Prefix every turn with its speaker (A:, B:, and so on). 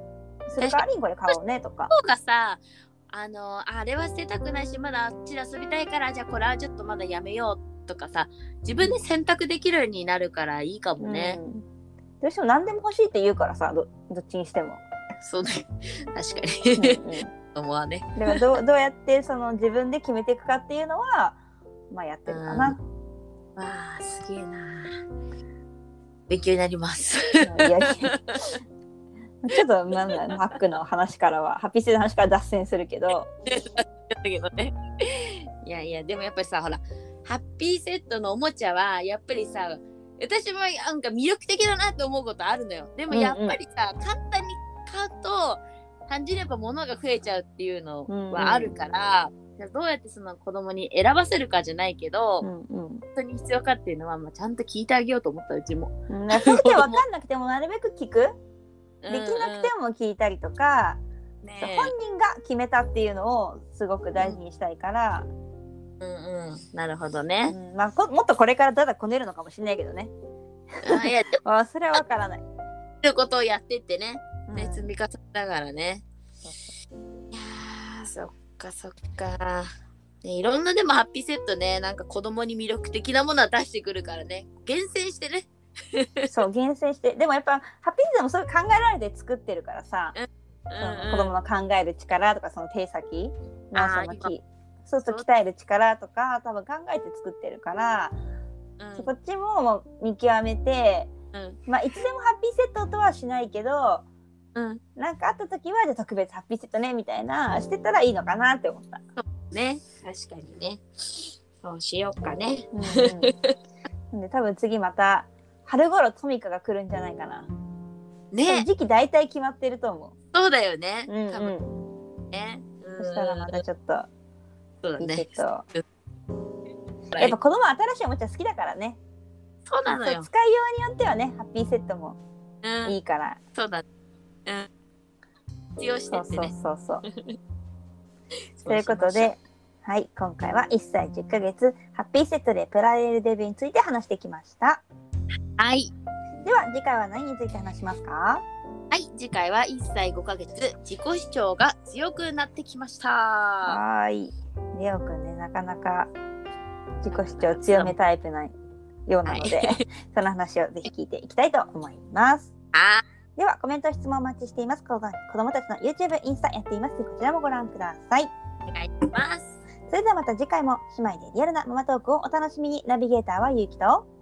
A: それ代わりにこれ買おうねとか
B: 方がさあのあれは捨てたくないしまだあっちで遊びたいからじゃあこれはちょっとまだやめようとかさ自分で選択できるようになるからいいかもね。
A: うんどうしても何でも欲しいって言うからさどどっちにして も、
B: そうね確
A: う
B: か
A: ん
B: に。
A: うん
B: 思わね。
A: だからどうどうやってその自分で決めていくかっていうのは、まあ、やってるかな、
B: わあすげえな勉強になります
A: いやいやちょっとなんだマックの話からはハッピーセイの話から脱線するけど、
B: だけどね いやいやでもやっぱりさほらハッピーセットのおもちゃはやっぱりさ私もなんか魅力的だなって思うことあるのよでもやっぱりさ、簡単に買うと単純にやっぱ物が増えちゃうっていうのはあるから、どうやってその子供に選ばせるかじゃないけど、
A: うんうん
B: 本当に必要かっていうのは、まあ、ちゃんと聞いてあげようと思ったうちも。
A: うん、だからそうやって分かんなくてもなるべく聞くできなくても聞いたりとか、
B: うんうん、ねえ
A: 本人が決めたっていうのをすごく大事にしたいから、
B: うんうん、なるほど
A: う
B: ね。
A: んまあ、こもっとこれからだだこねるのかもしれないけどね
B: あいや、でも
A: あそれは分からない。
B: そういうことをやってってね、
A: うん
B: ね積み重ねながらね。
A: そう
B: いやーそっかそっか。ね、いろんなでもハッピーセットね、なんか子供に魅力的なものは出してくるからね、厳選してね。
A: そう厳選してでもやっぱハッピーセイもそういう考えられて作ってるからさ、
B: うん
A: その子供の考える力とかその手先の
B: あ
A: そ
B: ー
A: の
B: 今
A: きそうそう鍛える力とか多分考えて作ってるから、
B: うん
A: こっちももう見極めて、
B: うん
A: まあ、いつでもハッピーセットとはしないけど
B: うん
A: なんかあった時はじゃあ特別ハッピーセットねみたいなしてたらいいのかなって思った。
B: ね確かにねそうしようかね
A: うんうん、で多分次また春頃トミカが来るんじゃないかな。
B: ね
A: 時期大体決まってると思
B: そうだよね
A: う。うん、うん、
B: 多分ね
A: そしたらまたちょっと
B: そうだ
A: いい
B: ね
A: けど、やっぱ子供は新しいおもちゃ好きだからね。
B: そうなの
A: そ
B: よ
A: う使いようによってはねハッピーセットも
B: うん
A: いいから。
B: そうだうん活用して
A: そう
B: って
A: そう
B: ね
A: そうそう。
B: そ
A: ということ
B: しましょ
A: で、はい、今回は1歳10ヶ月ハッピーセットでプラレールデビューについて話してきました。
B: うはい
A: では次回は何について話しますか？
B: はい次回は1歳5ヶ月自己主張が強くなってきました
A: はーい。レオくんねなかなか自己主張強めタイプなようなので、 その話をぜひ聞いていきたいと思います。
B: あ
A: ではコメント質問お待ちしています。子どもたちの YouTube、インスタやっていますのでこちらもご覧ください。
B: お願いします
A: それではまた次回も姉妹でリアルなママトークをお楽しみに。ナビゲーターはゆうきと。